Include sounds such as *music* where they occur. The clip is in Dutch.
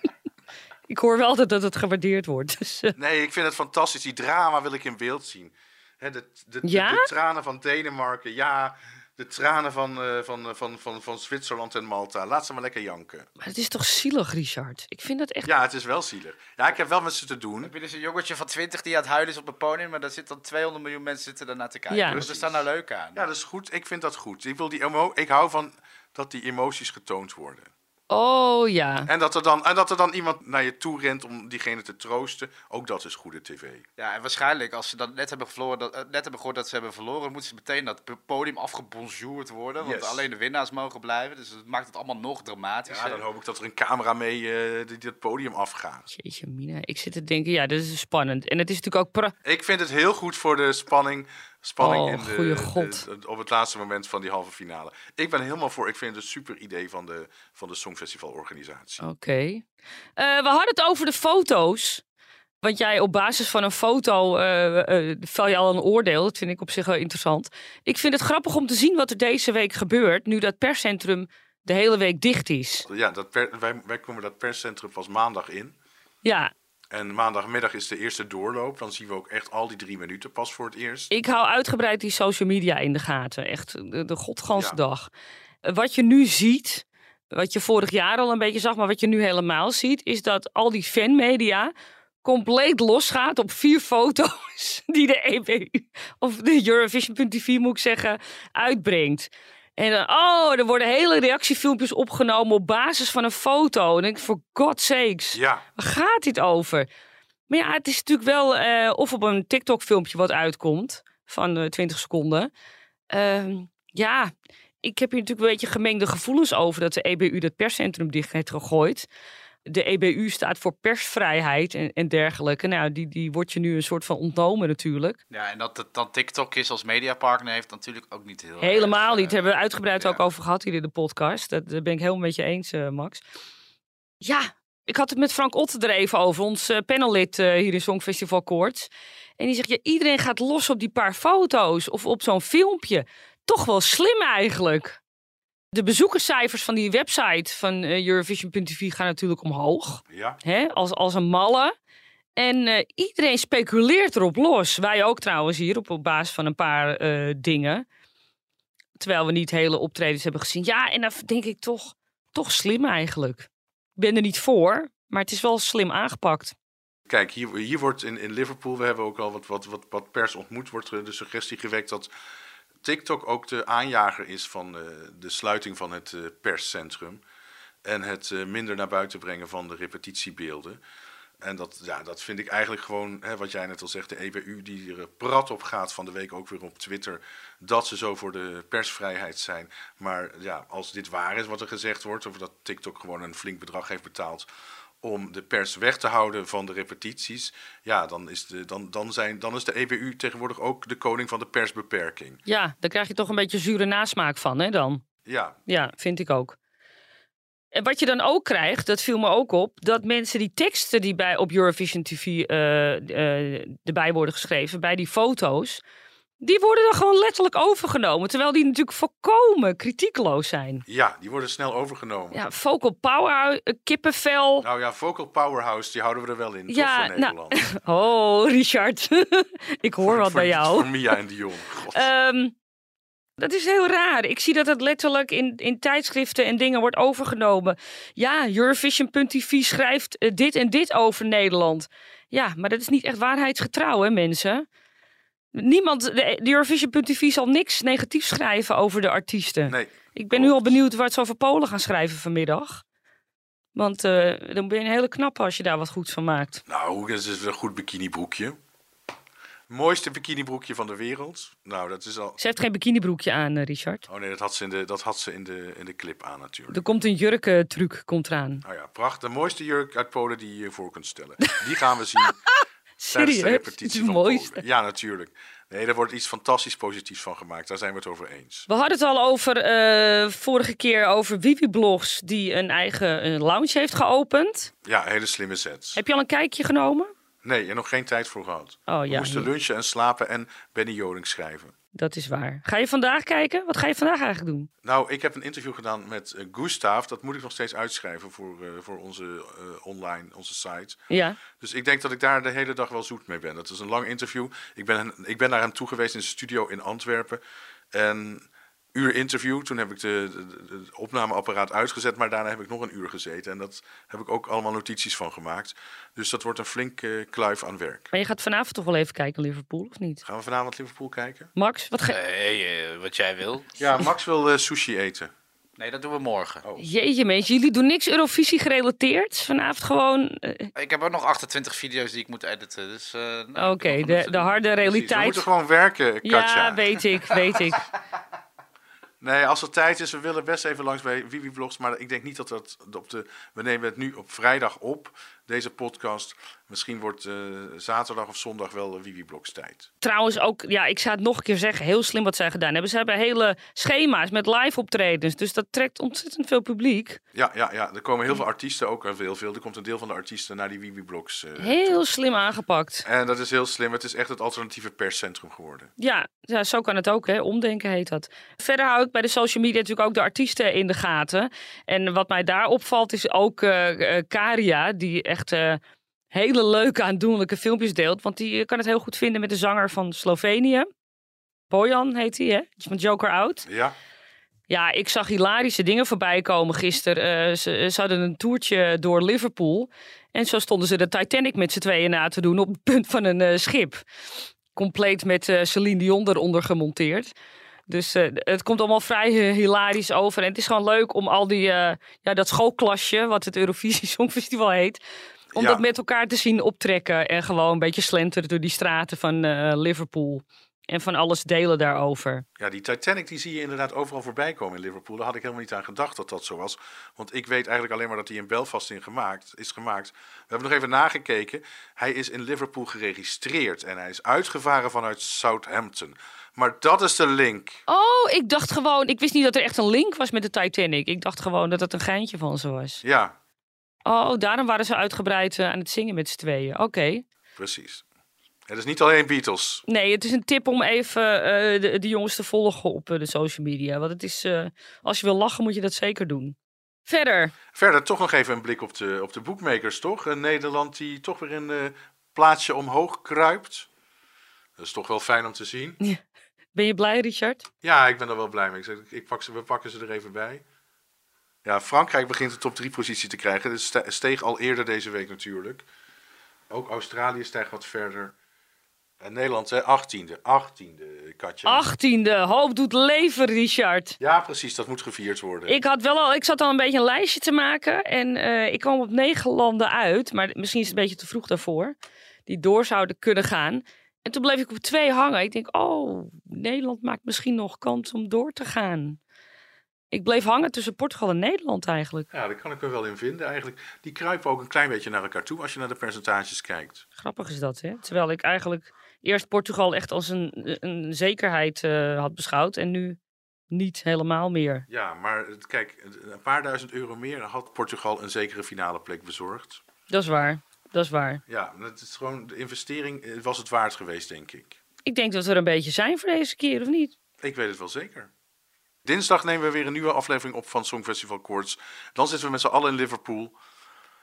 ik hoor wel altijd dat het gewaardeerd wordt. Dus, eh, Nee, ik vind het fantastisch. Die drama wil ik in beeld zien. Hè, de, de, de- Ja? de tranen van Denemarken, ja. De tranen van, eh, van, eh, van, van, van Zwitserland en Malta. Laat ze maar lekker janken. maar het is toch zielig, Richard? Ik vind dat echt... Ja, het is wel zielig. Ja, ik heb wel met ze te doen. Heb je dus een jongetje van 20 die aan het huilen is op het podium, maar daar zitten dan 200 miljoen mensen zitten daarnaar te kijken. Ja. Dus er staan nou leuk aan. Ja, dat is goed. Ik vind dat goed. Ik, wil die emo ik hou van dat die emoties getoond worden. Oh ja. En dat, er dan, en dat er dan iemand naar je toe rent om diegene te troosten. Ook dat is goede tv. Ja, en waarschijnlijk als ze dan net hebben, verloren, dat, eh, net hebben gehoord dat ze hebben verloren, moeten ze meteen dat podium afgebonjourd worden. Want Yes. alleen de winnaars mogen blijven. Dus dat maakt het allemaal nog dramatischer. Ja, dan hoop ik dat er een camera mee eh die het podium afgaat. Jeetje, Mina. Ik zit te denken, ja, dit is spannend. En het is natuurlijk ook... pra- Ik vind het heel goed voor de spanning, spanning Oh, in de, god. de- de- op het laatste moment van die halve finale. Ik ben helemaal voor. Ik vind het een super idee van de, van de Songfestivalorganisatie. Oké. Eh, we hadden het over de foto's. Want jij op basis van een foto eh eh, vel je al een oordeel. Dat vind ik op zich wel interessant. Ik vind het grappig om te zien wat er deze week gebeurt. Nu dat perscentrum de hele week dicht is. Ja, dat per- wij, wij komen dat perscentrum pas maandag in. Ja, En maandagmiddag is de eerste doorloop. Dan zien we ook echt al die drie minuten pas voor het eerst. ik hou uitgebreid die social media in de gaten. Echt de, de godganse dag. Wat je nu ziet, wat je vorig jaar al een beetje zag, maar wat je nu helemaal ziet, is dat al die fanmedia compleet losgaat op vier *laughs* foto's die de EBU, of de Eurovision.tv moet ik zeggen, uitbrengt. En dan, oh, er worden hele reactiefilmpjes opgenomen op basis van een foto. En denk ik, voor God's sakes, Ja, waar gaat dit over? Maar ja, het is natuurlijk wel eh, of op een TikTok-filmpje wat uitkomt van eh, 20 seconden. Ehm, ja, ik heb hier natuurlijk een beetje gemengde gevoelens over dat de EBU dat perscentrum dicht heeft gegooid. De EBU staat voor persvrijheid en, en dergelijke. Nou, die, die wordt je nu een soort van ontnomen natuurlijk. Ja, en dat het dan TikTok is als mediapartner heeft natuurlijk ook niet heel Helemaal erg, niet. eh, hebben we uitgebreid ja. ook over gehad hier in de podcast. Dat, daar ben ik helemaal met je eens, eh, Max. Ja, ik had het met Frank Otten er even over, ons eh, panellid eh, hier in Songfestival Koorts. En die zegt, ja, iedereen gaat los op die paar foto's of op zo'n filmpje. Toch wel slim eigenlijk. De bezoekerscijfers van die website van eh, Eurovision.tv gaan natuurlijk omhoog. ja. Hè, als, als een malle. En eh, iedereen speculeert erop los. Wij ook trouwens hier op, op basis van een paar eh, dingen. Terwijl we niet hele optredens hebben gezien. Ja, en dan denk ik toch, toch slim eigenlijk. Ik ben er niet voor, maar het is wel slim aangepakt. Kijk, hier, hier wordt in, in Liverpool, we hebben ook al wat, wat, wat, wat pers ontmoet, wordt de suggestie gewekt dat TikTok ook de aanjager is van eh, de sluiting van het eh, perscentrum. En het eh, minder naar buiten brengen van de repetitiebeelden. En dat, ja, dat vind ik eigenlijk gewoon, hè, wat jij net al zegt, de EBU die er prat op gaat van de week ook weer op Twitter. Dat ze zo voor de persvrijheid zijn. Maar ja, als dit waar is wat er gezegd wordt, of dat TikTok gewoon een flink bedrag heeft betaald om de pers weg te houden van de repetities, ja, dan is de, dan, dan zijn, dan is de EBU tegenwoordig ook de koning van de persbeperking. Ja, daar krijg je toch een beetje zure nasmaak van, hè dan? Ja, Ja, vind ik ook. En wat je dan ook krijgt, dat viel me ook op, dat mensen die teksten die bij op Eurovision TV eh, eh, erbij worden geschreven, bij die foto's, die worden dan gewoon letterlijk overgenomen. Terwijl die natuurlijk volkomen kritiekloos zijn. ja, die worden snel overgenomen. Ja, vocal power, eh, kippenvel. Nou ja, Vocal Powerhouse, die houden we er wel in, toch, Ja, voor nou, Nederland. *laughs* Oh, Richard. *laughs* ik hoor wat Voor- bij jou. Voor Mia en Dion. God. Ehm, dat is heel raar. Ik zie dat het letterlijk in, in tijdschriften en dingen wordt overgenomen. Ja, Eurovision.tv schrijft eh, dit en dit over Nederland. Ja, maar dat is niet echt waarheidsgetrouw, hè, mensen? Niemand, de, Eurovision.tv zal niks negatiefs schrijven over de artiesten. nee, Ik ben nu al benieuwd wat ze over Polen gaan schrijven vanmiddag. Want eh, dan ben je een hele knappe als je daar wat goeds van maakt. nou, dat is een goed bikinibroekje. Mooiste bikinibroekje van de wereld. Nou, dat is al... Ze heeft geen bikinibroekje aan, eh, Richard. Oh nee, dat had ze in de, dat had ze in de, in de clip aan natuurlijk. Er komt een jurkentruc komt eraan. Nou ja, prachtig. De mooiste jurk uit Polen die je je voor kunt stellen. Die gaan we zien *laughs* tijdens de Serieus? Het is repetitie het van mooiste. Polen. Ja, natuurlijk. Nee, er wordt iets fantastisch positiefs van gemaakt. Daar zijn we het over eens. We hadden het al over eh, vorige keer over Vivi Blogs die een eigen eh, lounge heeft geopend. Ja, hele slimme sets. Heb je al een kijkje genomen? Nee, er nog geen tijd voor gehad. Oh we ja, moesten hier. lunchen en slapen en Benny Joling schrijven. Dat is waar. Ga je vandaag kijken? Wat ga je vandaag eigenlijk doen? Nou, ik heb een interview gedaan met eh, Gustav. Dat moet ik nog steeds uitschrijven voor, eh, voor onze eh, online, onze site. Ja, Dus ik denk dat ik daar de hele dag wel zoet mee ben. Dat is een lang interview. Ik ben, ik ben naar hem toe geweest in zijn studio in Antwerpen. En uur interview. Toen heb ik de, de, de- het opnameapparaat uitgezet. Maar daarna heb ik nog een uur gezeten. En dat heb ik ook allemaal notities van gemaakt. Dus dat wordt een flink eh, kluif aan werk. maar je gaat vanavond toch wel even kijken Liverpool, of niet? Gaan we vanavond Liverpool kijken? Max, wat ga Nee, eh, wat jij wil. Ja, Max wil eh, sushi eten. Nee, dat doen we morgen. Jeetje mensen, jullie doen niks Eurovisie gerelateerd? Vanavond gewoon... Ik heb ook nog 28 video's die ik moet editen. Dus, eh, nou, Oké, de, de harde We realiteit. moeten gewoon werken, Katja. Ja, weet ik, weet ik. *laughs* Nee, als er tijd is, we willen best even langs bij Vivi Vlogs. Maar ik denk niet dat dat op de. We nemen het nu op vrijdag op, deze podcast. Misschien wordt eh, zaterdag of zondag wel Vivi Vlogs tijd. Trouwens ook, ja, ik zou het nog een keer zeggen, heel slim wat zij gedaan hebben. Ze hebben hele schema's met live optredens, dus dat trekt ontzettend veel publiek. Ja, ja, ja. Er komen heel veel artiesten, ook heel veel. Er komt een deel van de artiesten naar die Vivi Vlogs. eh, Heel slim aangepakt. En dat is heel slim. Het is echt het alternatieve perscentrum geworden. Ja, ja, zo kan het ook, hè. Omdenken heet dat. Verder hou ik bij de social media natuurlijk ook de artiesten in de gaten. En wat mij daar opvalt is ook eh eh, Karia, die echt eh, hele leuke, aandoenlijke filmpjes deelt. Want die eh, kan het heel goed vinden met de zanger van Slovenië. Bojan heet hij, hè? Is van Joker Out. Ja, Ja, ik zag hilarische dingen voorbij komen gisteren. Eh, ze, ze hadden een toertje door Liverpool. En zo stonden ze de Titanic met z'n tweeën na te doen op het punt van een schip. Compleet met eh, Celine Dion eronder gemonteerd. Dus eh, het komt allemaal vrij eh, hilarisch over. En het is gewoon leuk om al die, eh, ja, dat schoolklasje, wat het Eurovisie *laughs* Songfestival heet, om Ja. dat met elkaar te zien optrekken. En gewoon een beetje slenteren door die straten van Liverpool. En van alles delen daarover. Ja, die Titanic die zie je inderdaad overal voorbij komen in Liverpool. Daar had ik helemaal niet aan gedacht dat dat zo was. Want ik weet eigenlijk alleen maar dat hij in Belfast in gemaakt, is gemaakt. We hebben nog even nagekeken. Hij is in Liverpool geregistreerd en hij is uitgevaren vanuit Southampton. Maar dat is de link. Oh, ik dacht gewoon, ik wist niet dat er echt een link was met de Titanic. Ik dacht gewoon dat het een geintje van ze was. Ja, Oh, daarom waren ze uitgebreid eh, aan het zingen met z'n tweeën. Oké. precies. Het is niet alleen Beatles. Nee, het is een tip om even eh, de, de jongens te volgen op eh, de social media. Want het is, eh, als je wil lachen, moet je dat zeker doen. Verder. Verder toch nog even een blik op de, op de boekmakers, toch? Een Nederland die toch weer een plaatsje omhoog kruipt. Dat is toch wel fijn om te zien. *laughs* Ben je blij, Richard? Ja, ik ben er wel blij mee. Ik zeg, ik pak ze, we pakken ze er even bij. Ja, Frankrijk begint de top 3 positie te krijgen. Dat ste- steeg al eerder deze week natuurlijk. Ook Australië stijgt wat verder. En Nederland, hè, 18e. 18e, Katja. Achttiende. Hoop doet leven, Richard. Ja, precies. Dat moet gevierd worden. Ik, had wel al, ik zat al een beetje een lijstje te maken. En eh, ik kwam op negen landen uit. Maar misschien is het een beetje te vroeg daarvoor. Die door zouden kunnen gaan. En toen bleef ik op twee hangen. Ik denk, oh, Nederland maakt misschien nog kans om door te gaan. Ik bleef hangen tussen Portugal en Nederland eigenlijk. Ja, daar kan ik me wel in vinden eigenlijk. Die kruipen ook een klein beetje naar elkaar toe als je naar de percentages kijkt. Grappig is dat, hè? Terwijl ik eigenlijk eerst Portugal echt als een, een zekerheid eh, had beschouwd. En nu niet helemaal meer. Ja, maar kijk, een paar duizend euro meer had Portugal een zekere finale plek bezorgd. Dat is waar. Dat is waar. Ja, het is gewoon, de investering eh, was het waard geweest, denk ik. Ik denk dat we er een beetje zijn voor deze keer, of niet? Ik weet het wel zeker. Dinsdag nemen we weer een nieuwe aflevering op van Songfestival Koorts. Dan zitten we met z'n allen in Liverpool.